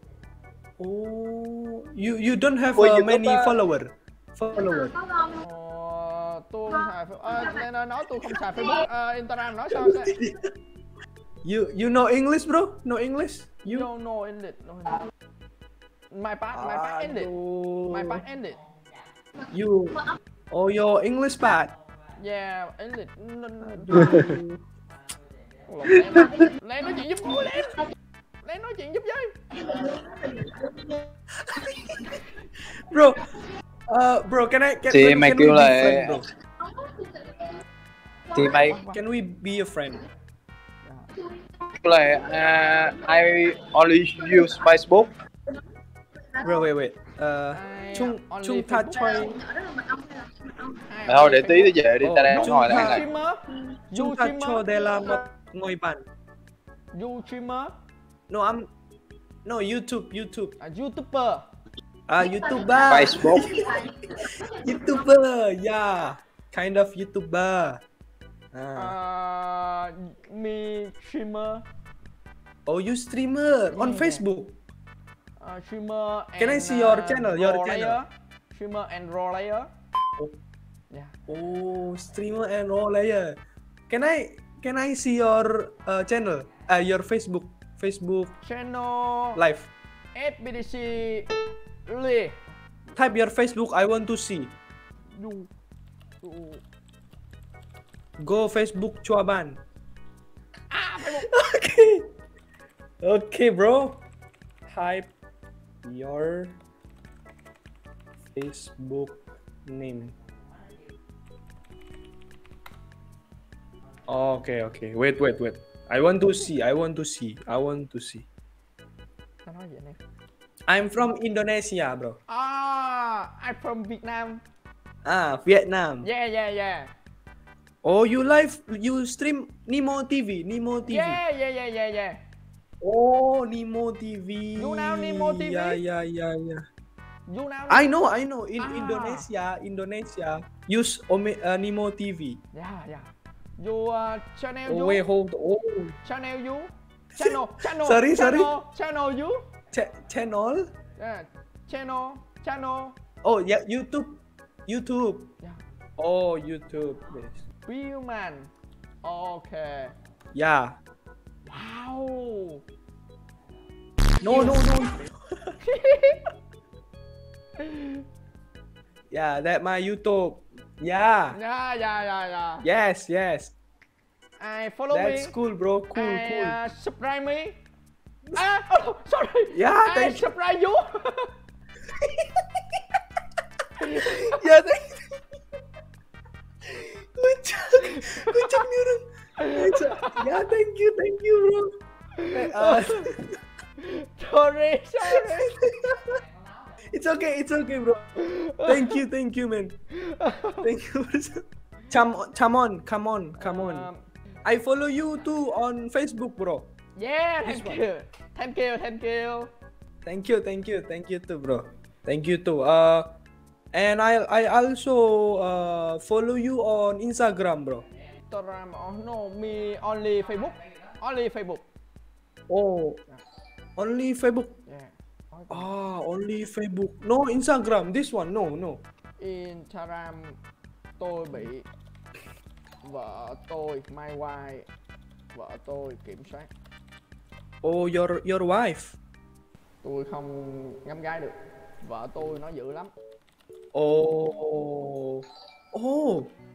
Oh, you you don't have uh, many á. follower. Follower. Ờ, tôi không xài Fa- ờ, nên là nói tôi không xài Facebook Ờ, Instagram nói sao sẽ You you know English, bro? No English? You? No, no, ended. No, ended. My part, my part ended. Aduh. My part ended. You. Oh, your English bad. Yeah, ended. N- n- Aduh. Lên, lên nói chuyện giúp tôi, lên. Lên nói chuyện giúp với. bro. Uh, bro, can I can, Thì can, mày can kêu we là- be friend, bro? Thì mày Can we be a friend? là uh, I only use Facebook Bro, wait, wait. Uh, I Chung ta Facebook. choi. Thôi để tí tới về đi ta đang ta- đang này streamer. cho de la một ngồi bàn. You streamer. No, I'm no YouTube, YouTube. À, YouTuber. Ah, YouTuber. Facebook YouTuber, yeah. Kind of YouTuber. Ah. À, me streamer. Oh, you streamer on Yeah. Facebook. Uh, streamer and Can I see your uh, channel, your role channel? Streamer and role player. Oh. Yeah. Oh, streamer and role player. Can I can I see your uh, channel? Uh, your Facebook Facebook Channel live. SBDC Lee. Type your Facebook. I want to see. You. you. Go Facebook Chuaban. Ah, okay. Okay, bro. Type your Facebook name. Okay, okay. Wait, wait, wait. I want to see. I want to see. I want to see. I'm from Indonesia, bro. Ah, I'm from Vietnam. Ah, Vietnam. Yeah, yeah, yeah. Oh, you live, you stream Nemo TV, Nemo TV. Yeah, yeah, yeah, yeah, yeah. Oh, Nemo TV. You know Nemo TV? Yeah, yeah, yeah, yeah. You know? I know, I know. In Ah. Indonesia, Indonesia use Ome, uh, Nemo TV. Yeah, yeah. You uh, channel Oh, you. wait, hold. Oh, Channel you. Channel, channel. Sorry, sorry. channel, Channel you. Ch- channel. Yeah. Channel, channel. Oh, yeah, YouTube, YouTube. Yeah. Oh, YouTube. Yes. Billman. Okay. Yeah. Wow. No, no, no. yeah, that my YouTube. Yeah. Yeah, yeah, yeah, yeah. Yes, yes. I follow That's me. cool, bro. Cool, I cool. uh, subscribe me. Ah, oh, sorry. Yeah, I thank you. you. yeah, thank Good job. Good job, job. Yeah, thank you, thank you, bro. Uh, sorry, sorry. it's okay, it's okay, bro. Thank you, thank you, man. Thank you. Come come on, come on, come on. Um, I follow you too on Facebook, bro. Yeah, This thank one. you. Thank you, thank you. Thank you, thank you, thank you too, bro. Thank you too. Uh, and I I also uh follow you on Instagram, bro. Instagram, oh no, me only Facebook. Only Facebook. Oh, only Facebook. Yeah. Ah, only Facebook. No Instagram. This one, no, no. Instagram tôi bị vợ tôi mai quai vợ tôi kiểm soát Oh, your your wife. tôi không ngắm gái được vợ tôi nó dữ lắm Oh, oh,